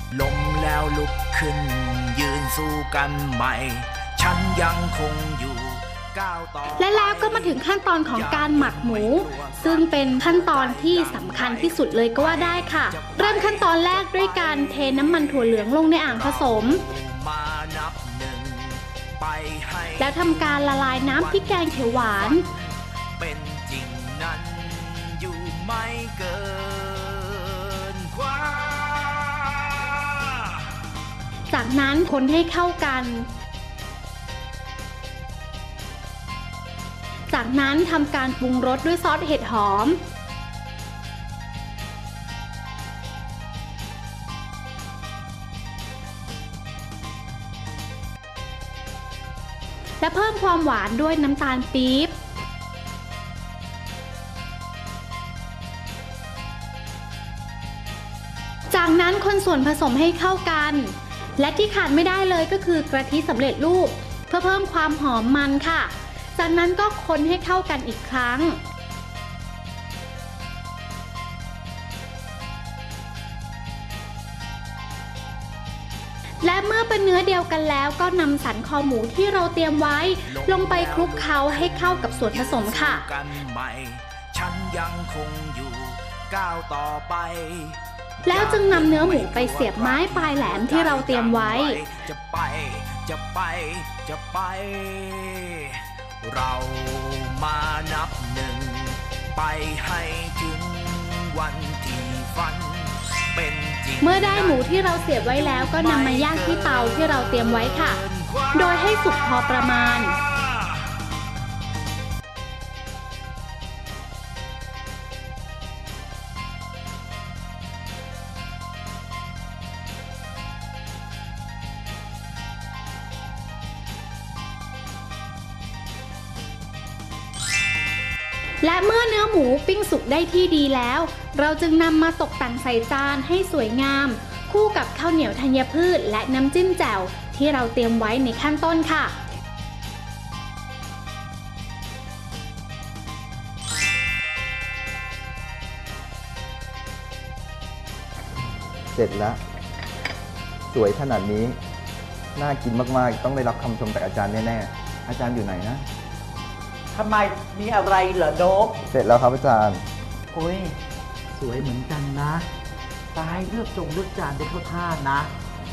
ลมแล้วลุกขึ้น ยืนสู้กันใหม่ ฉันยังคงอยู่ และแล้วก็มาถึงขั้นตอนของการหมักหมู ซึ่งเป็นขั้นตอนที่สำคัญที่สุดเลยก็ว่าได้ค่ะ เริ่มขั้นตอนแรกด้วยการเทน้ำมันถั่วเหลืองลงในอ่างผสมมานับหนึ่งไปให้แล้วทำการละลายน้ำพริกแกงเขียวหวาน เป็นจริงนั้นอยู่ไม่เกินกว่า จากนั้นคนให้เข้ากัน จากนั้นทำการปรุงรสด้วยซอสเห็ดหอม และเพิ่มความหวานด้วยน้ำตาลปี๊บจากนั้นคนส่วนผสมให้เข้ากัน และที่ขาดไม่ได้เลยก็คือกะทิสำเร็จรูป เพื่อเพิ่มความหอมมันค่ะ จากนั้นก็คนให้เข้ากันอีกครั้ง และเมื่อเป็นเนื้อเดียวกันแล้วก็นำสันคอหมูที่เราเตรียมไว้ ลงไปคลุกเคล้าให้เข้ากับส่วนผสมค่ะกันใหม่ฉันยังคงอยู่ก้าวต่อไปแล้วจึงนำเนื้อหมูไปเสียบไม้ปลายแหลมที่เราเตรียมไว้ จะไป จะไป จะไป เรามานับหนึ่ง ไปให้ถึงวันที่ฝัน เป็นจริงเมื่อได้หมูที่เราเสียบไว้แล้วก็นำมาย่างที่เตาที่เราเตรียมไว้ค่ะ โดยให้สุกพอประมาณ และเมื่อเนื้อหมูปิ้งสุกได้ที่ดีแล้ว เราจึงนำมาตกแต่งใส่จานให้สวยงาม คู่กับข้าวเหนียวธัญพืช และน้ำจิ้มแจ่วที่เราเตรียมไว้ในขั้นต้นค่ะเสร็จแล้ว สวยขนาดนี้ น่ากินมาก ๆ ต้องได้รับคำชมจากอาจารย์แน่ ๆ อาจารย์อยู่ไหนนะ ทำไมมีอะไรเหรอโดบเสร็จแล้วครับอาจารย์ โอ้ย สวยเหมือนกันนะตายเลือกจงเลือกจานได้เข้าท่านะ